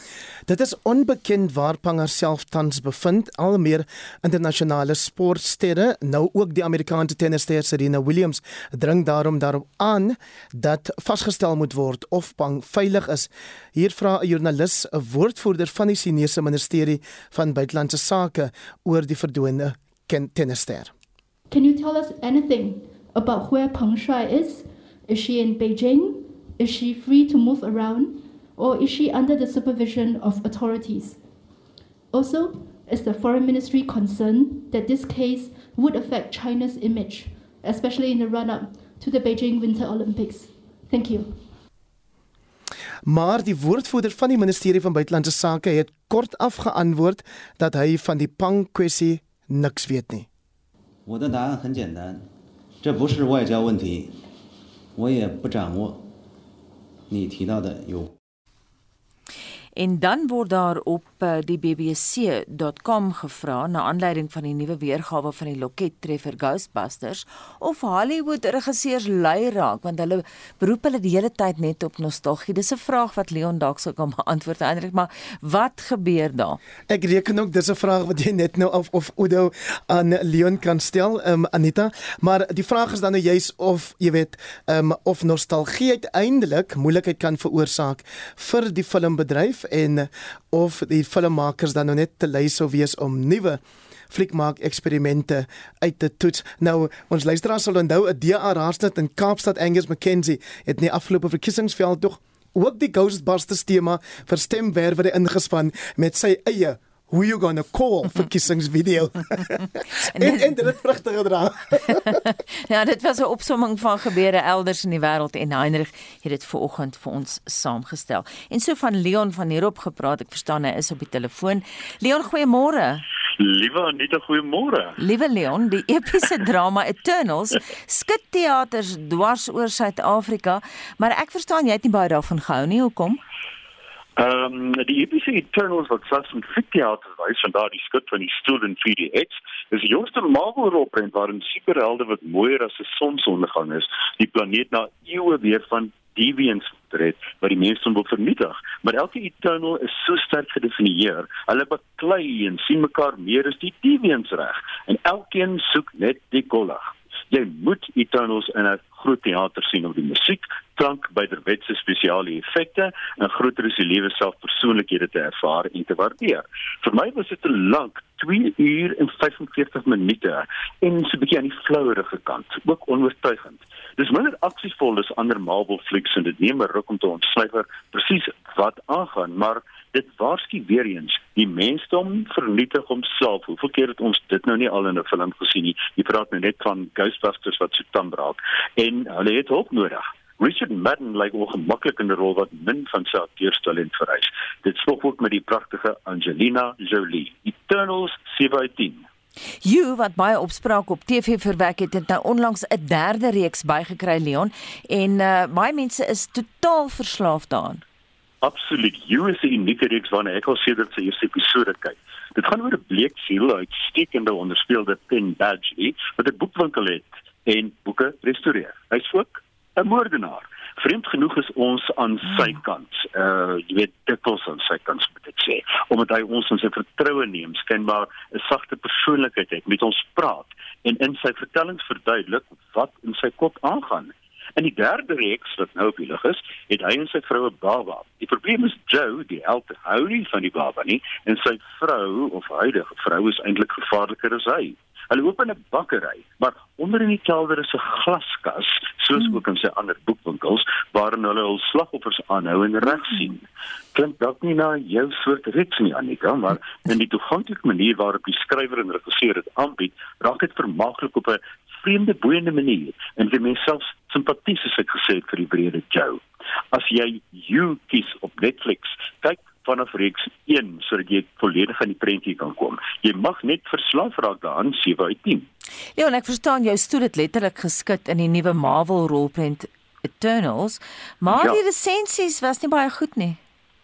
Dit is onbekend waar Pang haarself tans bevind. Al meer internasionale sportsterre, nou ook die Amerikaanse tennisster Serena Williams, dring daarom daarop aan dat vasgestel moet word of Pang veilig is. Hier vra 'n joernalis, 'n woordvoerder van die Chinese Ministerie van Buitelandse Sake oor die verdwene tennisster. Can you tell us anything about where Peng Shuai is? Is she in Beijing? Is she free to move around? or is she under the supervision of authorities? Also, is the Foreign Ministry concerned that this case would affect China's image, especially in the run up to the Beijing Winter Olympics? Thank you. Maar die woordvoerder van die Ministerie van Buitelandse Sake het kort afgeantwoord dat hy van die Pang-kwessie niks weet nie. 我的答案很简单，这不是外交问题，我也不掌握你提到的有 En dan word daar op uh, die bbc.com gevra na aanleiding van die nuwe weergawe van die Loket Treffer Ghostbusters of Hollywood regisseurs lui raak want hulle beroep hulle die hele tyd net op nostalgie. Dis 'n vraag wat Leon dalk sou kan beantwoord eintlik, maar wat gebeur daar? Ek reken ook dis 'n vraag wat jy net nou of of Udo aan Leon kan stel, um, Anita, maar die vraag is dan nou juis of jy weet, um, of nostalgie uiteindelik moeilikheid kan veroorsaak vir die filmbedryf en of die filmmakers dan nou net te lui sou wees om nuwe fliekmaak eksperimente uit te toets. Nou ons luisteraars sal onthou 'n DA raadslid in Kaapstad Angus McKenzie het nie afgelope verkiesingsveld tog ook die Ghostbusters tema vir stemwerwe ingespan met sy eie who you gonna call vir kissingsvideo. en en dit het vrugte gedra. ja, dit was 'n opsomming van gebeure elders in die wêreld en Heinrich het dit ver oggend vir ons saamgestel. En so van Leon van hierop gepraat, ek verstaan hy is op die telefoon. Leon, goeiemôre. Liewe Anita, goeiemôre. Liewe Leon, die epiese drama Eternals skud teaters dwars oor Suid-Afrika, maar ek verstaan jy het nie baie daarvan gehou nie. Hoekom? Ehm um, die EPC Eternals wat selfs met fikteater wys van daardie skut van die stoel in 3DX is die jongste Marvel rolprent waarin superhelde wat mooier as 'n sonsondergang is, die planeet na eeue weer van deviants red wat die mense wil vernietig. Maar elke Eternal is so sterk gedefinieer, hulle beklei en sien mekaar meer as die deviants reg en elkeen soek net die kollig. Jy moet Eternals in 'n groot teater sien om die musiek, klank, byderwetse spesiale effekte en groter as die lewe self persoonlikhede te ervaar en te waardeer. Vir my was dit te lank, 2 uur en 45 minute en so 'n bietjie aan die flouerige kant, ook onoortuigend. Dis minder aksievol as ander Marvel flieks en dit neem 'n ruk om te ontsluiper presies wat aangaan, maar dit waarsku weer eens die mensdom vernietig homself. Hoeveel keer het ons dit nou nie al in 'n film gesien nie? Jy praat nou net van Ghostbusters wat so tambraak en hulle het hulp nodig. Richard Madden lyk ongemaklik in 'n rol wat min van sy akteurstalent vereis. Dit spog ook met die pragtige Angelina Jolie. Eternals 7/10. You wat baie opspraak op TV verwek het, het nou onlangs 'n derde reeks bygekry Leon en uh, baie mense is totaal verslaaf daaraan. Absoluut. You is 'n unieke reeks waarna ek al sedert sy eerste episode kyk. Dit gaan oor 'n bleek siel uitstekende onderspeelde Pen Badge wat 'n boekwinkel het en boeke restoreer. Hy's ook 'n moordenaar. Vreemd genoeg is ons aan sy hmm. kant. Uh jy weet dikwels aan sy kant moet ek sê, omdat hy ons in sy vertroue neem, skynbaar 'n sagte persoonlikheid het, met ons praat en in sy vertellings verduidelik wat in sy kop aangaan. In die derde reeks wat nou op die lig is, het hy en sy vroue baba. Die probleem is Joe, die held hou nie van die baba nie en sy vrou of huidige vrou is eintlik gevaarliker as hy. Hulle open 'n bakkery, maar onder in die kelder is 'n glaskas, soos hmm. ook in sy ander boekwinkels, waarin hulle hul slagoffers aanhou en regsien. Klink dalk nie na jou soort reeks nie, Annika, maar in die toeganklike manier waarop die skrywer en regisseur dit aanbied, raak dit vermaaklik op 'n vreemde boeiende manier en vir myself simpaties as ek gesê het vir die brede Joe. As jy You kies op Netflix, kyk vanaf reeks 1 sodat jy volledig aan die prentjie kan kom. Jy mag net verslaaf raak daaraan 7 uit 10. Ja, en ek verstaan jou stoel het letterlik geskit in die nuwe Marvel rolprent Eternals, maar ja. die resensies was nie baie goed nie.